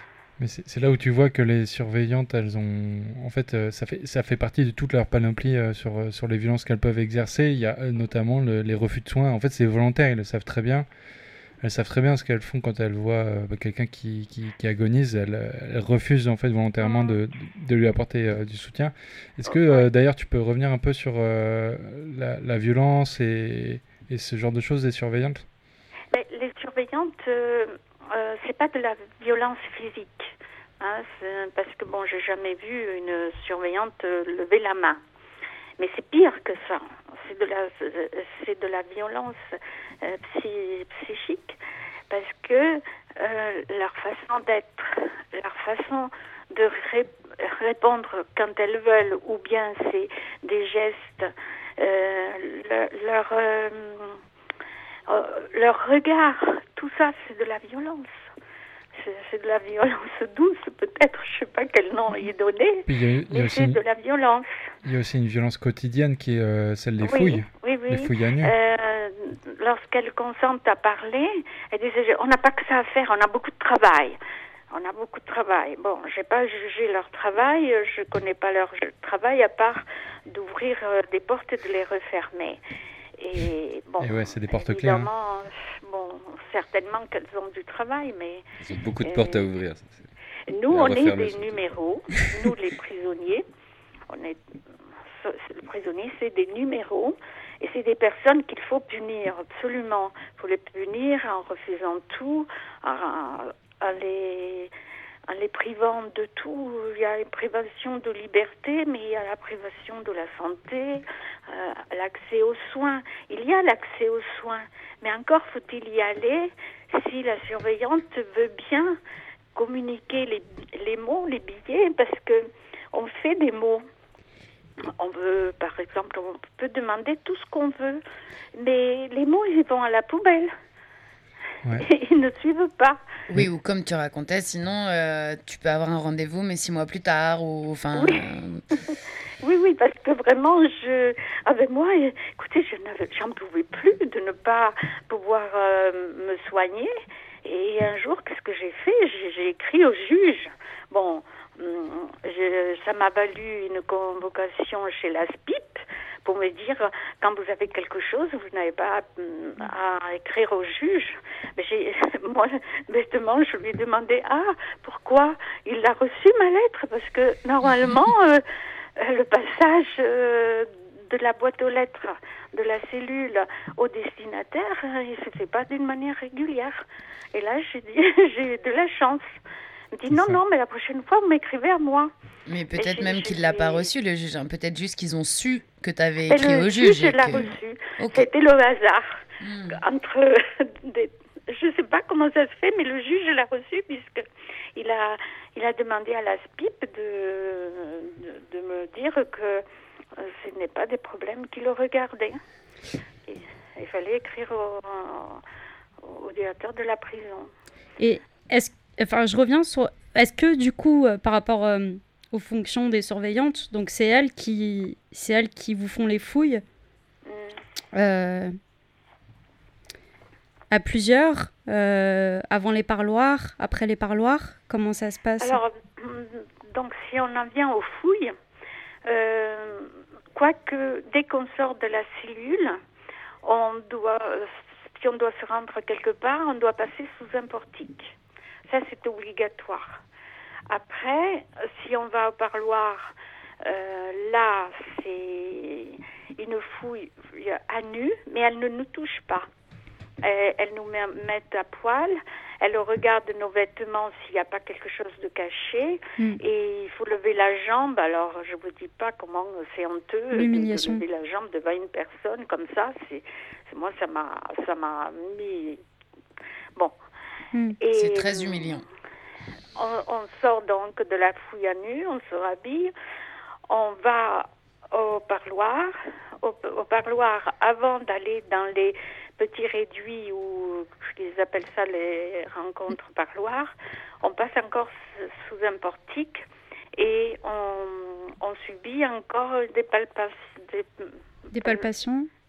Mais c'est là où tu vois que les surveillantes, elles ont. En fait, euh, ça fait, ça fait partie de toute leur panoplie euh, sur, euh, sur les violences qu'elles peuvent exercer. Il y a notamment le- les refus de soins. En fait, c'est volontaire, ils le savent très bien. Elles savent très bien ce qu'elles font quand elles voient bah, quelqu'un qui, qui, agonise. Elles, elles refusent en fait volontairement de, de lui apporter du soutien. Est-ce que d'ailleurs tu peux revenir un peu sur la, la violence et, et ce genre de choses des surveillantes, euh, euh, c'est pas de la violence physique. Hein, parce que bon, j'ai jamais vu une surveillante euh, lever la main. Mais c'est pire que ça. C'est de la, c'est de la violence euh, psy- psychique parce que euh, leur façon d'être, leur façon de ré- répondre quand elles veulent, ou bien c'est des gestes, le- leur euh, leur regard tout ça, c'est de la violence. C'est- de la violence douce, peut-être, je sais pas quel nom il y a, il y a mais c'est de la violence. il y a aussi une violence quotidienne qui est euh, celle des oui, fouilles, oui, oui. les fouilles à nu. Euh, Lorsqu'elle consente à parler, elle disait on n'a pas que ça à faire, on a beaucoup de travail. On a beaucoup de travail. Bon, j'ai pas jugé leur travail, je connais pas leur travail à part d'ouvrir des portes et de les refermer. Et bon, Et ouais, c'est des porte-clés, hein. évidemment, euh, bon, certainement qu'elles ont du travail, mais Ils ont beaucoup de Euh, portes à ouvrir. ça, c'est- nous, on est des surtout. numéros. Nous, les prisonniers, on est le prisonnier, c'est des numéros et c'est des personnes qu'il faut punir absolument. Il faut les punir en refusant tout, en, en les en les privant de tout. Il y a une privation de liberté, mais il y a la privation de la santé, euh, l'accès aux soins. Il y a l'accès aux soins, mais encore faut-il y aller si la surveillante veut bien communiquer les, les mots, les billets, parce que on fait des mots. On veut, par exemple, on peut demander tout ce qu'on veut, mais les mots, ils vont à la poubelle. Ouais. Ils ne suivent pas. Oui, ou comme tu racontais, sinon euh, tu peux avoir un rendez-vous, mais six mois plus tard, ou enfin. Oui. euh, Oui, oui, parce que vraiment, je, avec moi, écoutez, je n'avais, j'en pouvais plus de ne pas pouvoir euh, me soigner. Et un jour, qu'est-ce que j'ai fait? J'ai, écrit au juge. Bon, hum, je- ça m'a valu une convocation chez la SPIP pour me dire quand vous avez quelque chose, vous n'avez pas hum, à écrire au juge. Mais moi, bêtement, je lui ai demandé ah pourquoi il a reçu ma lettre? Parce que normalement. euh, le passage euh, de la boîte aux lettres de la cellule au destinataire, euh, il se fait pas d'une manière régulière. Et là, j'ai dit, j'ai eu de la chance. Il me dit non, ça. non, mais la prochaine fois, vous m'écrivez à moi. Mais peut-être même qu'il l'a pas reçu, le juge. hein. Peut-être juste qu'ils ont su que tu avais écrit le au juge. et l'a reçu. C'était le hasard. Hmm. Entre des... Je sais pas comment ça se fait, mais le juge l'a reçu puisque il a, il a demandé à la SPIP de, de, de me dire que euh, ce n'est pas des problèmes qui le regardaient. Et il fallait écrire au, au directeur de la prison. Et est-ce, enfin, je reviens sur, est-ce que du coup, euh, par rapport euh, aux fonctions des surveillantes, donc c'est elles qui, c'est elles qui vous font les fouilles Hmm. euh, à plusieurs, euh, avant les parloirs, après les parloirs, comment ça se passe? Alors, hum, donc si on en vient aux fouilles, quoique dès qu'on sort de la cellule, on doit, si on doit se rendre quelque part, on doit passer sous un portique. Ça, c'est obligatoire. Après, si on va au parloir, euh, là, c'est une fouille à nu, mais elle ne nous touche pas. Elle, elle nous met, met à poil, elle regarde nos vêtements s'il n'y a pas quelque chose de caché, Hmm. et il faut lever la jambe. Alors, je vous dis pas comment c'est honteux de- L'humiliation. de lever la jambe devant une personne comme ça. C'est- moi, ça m'a, ça m'a mis. Bon. Et, C'est très humiliant. On, on sort donc de la fouille à nu, on se rhabille, on va au parloir. Au, au parloir, avant d'aller dans les petits réduits ou ils appellent ça les rencontres parloirs, on passe encore sous un portique et on, on subit encore des palpations. Des, Des palpations